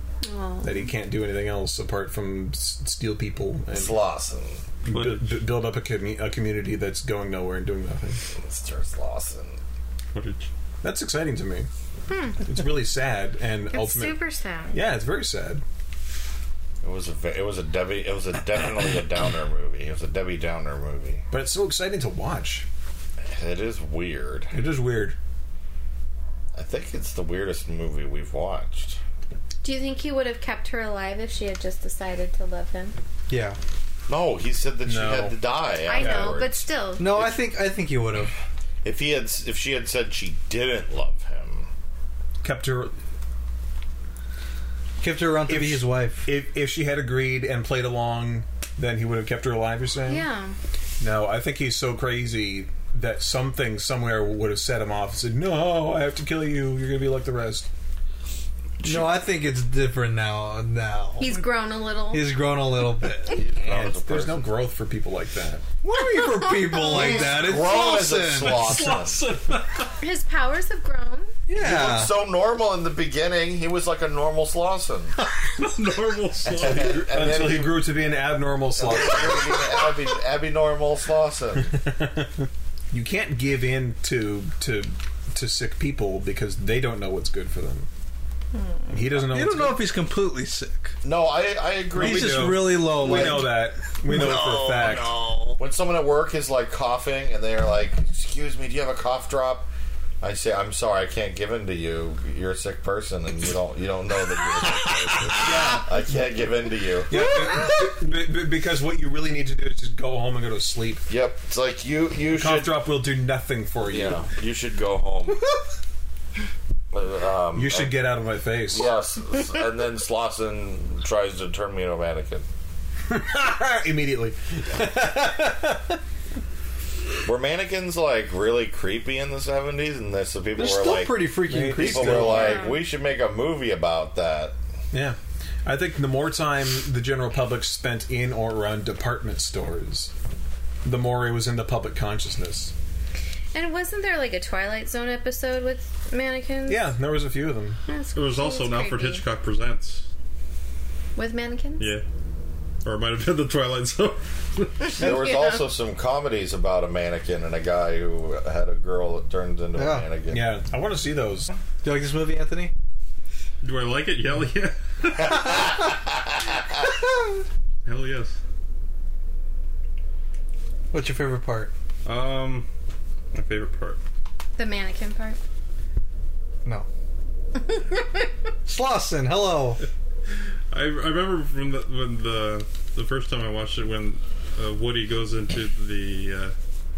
Oh. that he can't do anything else apart from s- steal people and Slauson. b- b- build up a, commu a community that's going nowhere and doing nothing. Mr. Slauson. Footage. That's exciting to me. It's really sad and It's ultimate. Hmm. super sad. Yeah, it's very sad. It was a ve- it was a Debbie it was a definitely a downer movie. It was a Debbie Downer movie. But it's so exciting to watch. It is weird. It is weird. I think it's the weirdest movie we've watched. Do you think he would have kept her alive if she had just decided to love him? yeah. No, he said that she No. had to die. I know, afterwards. but still. No, I think I think you would have. if he had if she had said she didn't love him, Kept her. Kept her around to If be sh- his wife. If, if she had agreed and played along, then he would have kept her alive, you're saying? Yeah. No, I think he's so crazy that something somewhere would have set him off and said, No, I have to kill you. You're going to be like the rest. No, I think it's different now. Now He's grown a little. he's grown a little bit. he's grown as a Oh, There's no person. growth for people like that. What are you for people like that? It's grown as a Lawson. Slauson. His powers have grown. Yeah. So normal in the beginning, he was like a normal Slauson. Normal slide. and Until then he he grew grew to be an abnormal sloth. Abby, Abby normal Slauson. you can't give in to, to, to sick people because they don't know what's good for them. And he doesn't know You what's don't know if he's completely sick. No, I I agree. with He's just you. do. really low. good. We like- know that. We know it for a fact. when someone at work is like coughing and they're like, "Excuse me, do you have a cough drop?" I say, "I'm sorry, I can't give in to you. You're a sick person, and you don't you don't know that you're a sick person. I can't give in to you." Yeah, b- b- because what you really need to do is just go home and go to sleep. Yep, it's like you you Cough should drop will do nothing for you. yeah you should go home. Uh, um, You should get out of my face. yes, and then Slauson tries to turn me into a mannequin. immediately. Were mannequins like really creepy in the seventies? And there's some people They're were still like, pretty freaking creepy. people were like, we should make a movie about that. Yeah. I think the more time the general public spent in or around department stores, the more it was in the public consciousness. And wasn't there like a Twilight Zone episode with mannequins? Yeah, there was a few of them. That's- There was that also was an Alfred creepy. Hitchcock Presents. with mannequins. Yeah. Or it might have been the Twilight Zone. There was Yeah. also some comedies about a mannequin and a guy who had a girl that turned into Yeah. a mannequin. Yeah, I want to see those. Do you like this movie, Anthony? Do I like it? Hell yeah. Hell yes. What's your favorite part? Um, my favorite part. The mannequin part. No. Slauson, hello. I, I remember from the, when the the first time I watched it when uh, Woody goes into the uh,